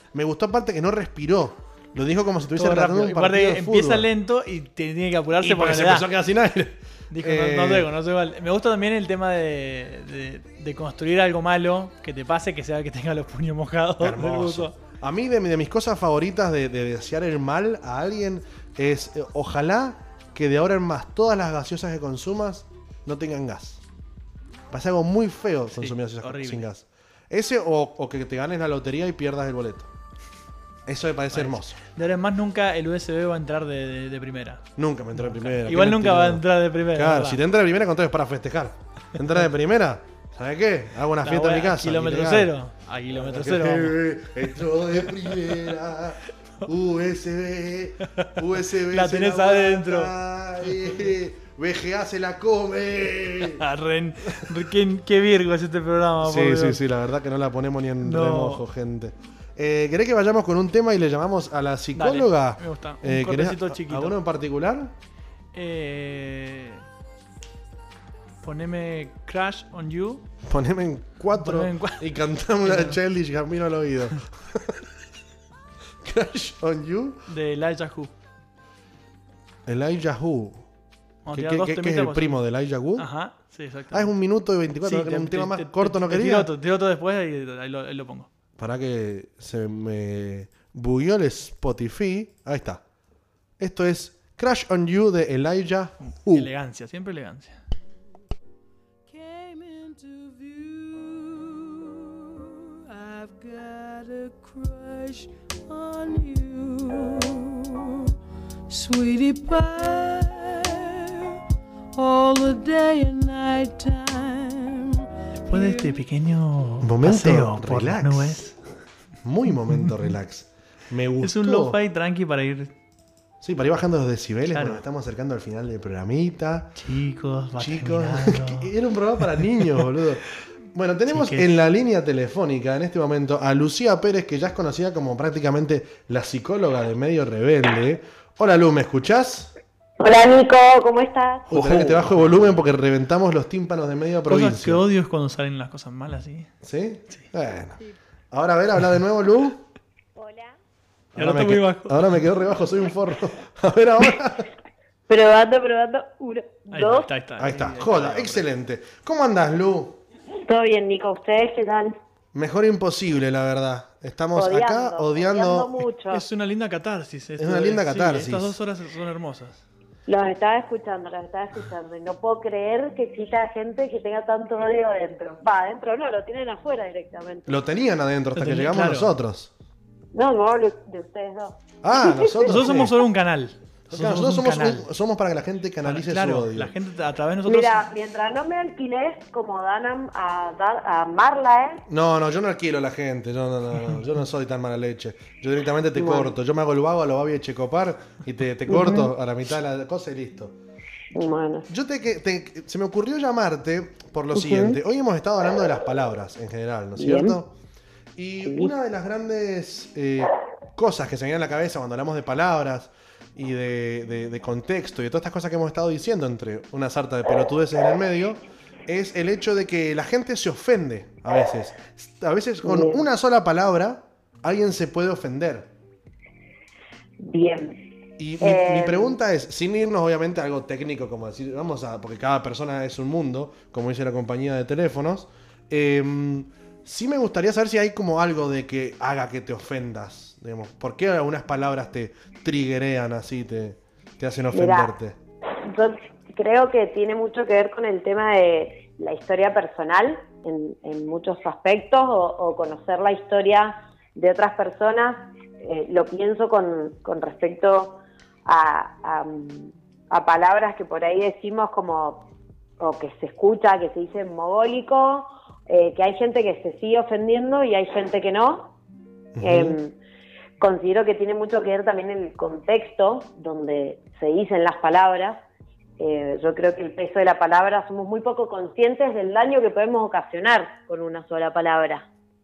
Me gustó aparte que no respiró. Lo dijo como si estuviese Todo tratando rápido. un Y partido aparte de fútbol. empieza lento y te tiene que apurarse Y porque porque se le da. empezó a quedar sin aire. Dijo, Eh, no, no llego, no llego al- Me gusta también el tema de, de- de construir algo malo que te pase, que sea que tenga los puños mojados. del Hermoso. buzo. A mí de, de mis cosas favoritas de, de desear el mal a alguien es eh, ojalá que de ahora en más todas las gaseosas que consumas no tengan gas. Pasa algo muy feo Sí, consumir gaseosas horrible. sin gas. Ese o, o que te ganes la lotería y pierdas el boleto. Eso me parece hermoso. De ahora en más nunca el USB va a entrar de, de- de primera. Nunca me entró de primera. Igual qué nunca va a mentiroso. entrar de primera. Claro, ¿verdad? si te entra de primera, contás es para festejar. Te entra de primera, ¿sabes qué? Hago una La fiesta en mi wea, casa. Kilómetro ilegal. cero. A kilómetro cero. vamos. Entró de primera. USB. USB. La se tenés aguanta, eh, VGA se la come. Ah, Ren, ¿qué, qué Virgo es este programa? por Sí, Dios. sí, sí, la verdad que no la ponemos ni en No. remojo, gente. Eh, ¿Querés que vayamos con un tema y le llamamos a la psicóloga? me gusta. Un Eh, ¿querés cortecito a- chiquito. ¿Alguno en particular? Eh, poneme Crash on You. Poneme en cuatro Poneme en cua- y cantamos una de Childish Gambino al oído. Crash on You, de Elijah Who. Elijah Who. Vamos a ¿Qué, tirar qué- dos qué- qué es temitas, el pues. primo de Elijah Who? Ajá, sí, exacto. Ah, es un minuto y 24, Sí, que era un te- tema te- más te- corto, ¿no te quería? Tiro otro, tiro otro después y ahí lo, ahí lo pongo. Para que se me bugueó el Spotify. Ahí está. Esto es Crash on You de Elijah Who. Elegancia, siempre elegancia. came into view. I've got a crush on you, sweetie pie, all the day and night time. Después de este pequeño Momento paseo por relax. las nubes, Muy momento relax. Me gustó. es un lo-fi tranqui para ir Sí, para ir bajando los decibeles. Claro. Bueno, estamos acercando al final del programita. chicos, va Chicos, terminando. era un programa para niños, boludo. Bueno, tenemos Chiques. en la línea telefónica en este momento a Lucía Pérez, que ya es conocida como prácticamente la psicóloga de Medio Rebelde. Hola, Lu, ¿me escuchás? Hola Nico, ¿cómo estás? Uy, tenés que te bajo el volumen porque reventamos los tímpanos de media Cosas que provincia. odio es cuando salen las cosas malas, ¿sí? ¿Sí? Bueno. Ahora, a ver, habla de nuevo, Lu. Hola. Y ahora me, estoy muy que- bajo. ahora me quedo re bajo, soy un forro. A ver, ahora. Probando, probando. Uno, Ahí dos. está, ahí está. Ahí está, joda, excelente. ¿Cómo andás, Lu? Todo bien, Nico. ¿Ustedes qué tal? Mejor imposible, la verdad. Estamos odiando, acá odiando. mucho. Es una linda catarsis. esto una de- linda sí, catarsis. estas dos horas son hermosas. Los estaba escuchando, los estaba escuchando. Y no puedo creer que exista gente que tenga tanto odio adentro. Va, adentro no, lo tienen afuera directamente. Lo tenían adentro hasta Lo que tenían, llegamos claro. nosotros. No, no hablo de ustedes dos. Ah, nosotros. Nosotros sí. somos solo un canal. Claro, nosotros somos, un canal. un- somos para que la gente canalice claro, su odio. la gente a través de nosotros. Mira, mientras no me alquiles como dan a, a, Dan- a Marla, ¿eh? No, no, yo no alquilo a la gente, yo no, no, no, yo no soy tan mala leche. Yo directamente te corto, yo me hago el vago a lo Babi Checopar y te, te corto a la mitad de la cosa y listo. Bueno. Yo te, que- te- se me ocurrió llamarte por lo siguiente. Hoy hemos estado hablando de las palabras en general, ¿no es Bien. cierto? Y una de las grandes eh, cosas que se me viene a la cabeza cuando hablamos de palabras y de, de- de contexto y de todas estas cosas que hemos estado diciendo entre una sarta de pelotudeces en el medio es el hecho de que la gente se ofende a veces. A veces con Bien. una sola palabra alguien se puede ofender. Bien. Y mi, Eh, mi pregunta es, sin irnos obviamente a algo técnico, como decir, vamos a, porque cada persona es un mundo, como dice la compañía de teléfonos, em, Sí me gustaría saber si hay como algo de que haga que te ofendas. Digamos, ¿Por qué algunas palabras te triggerean así, te, te hacen Mirá. ofenderte? Yo creo que tiene mucho que ver con el tema de la historia personal en, en muchos aspectos o, o conocer la historia de otras personas. Eh, lo pienso con, con respecto a, a, mm, a palabras que por ahí decimos como o que se escucha, que se dice mogólico, eh, que hay gente que se sigue ofendiendo y hay gente que no. Em, considero que tiene mucho que ver también el contexto donde se dicen las palabras. Eh, yo creo que el peso de la palabra somos muy poco conscientes del daño que podemos ocasionar con una sola palabra.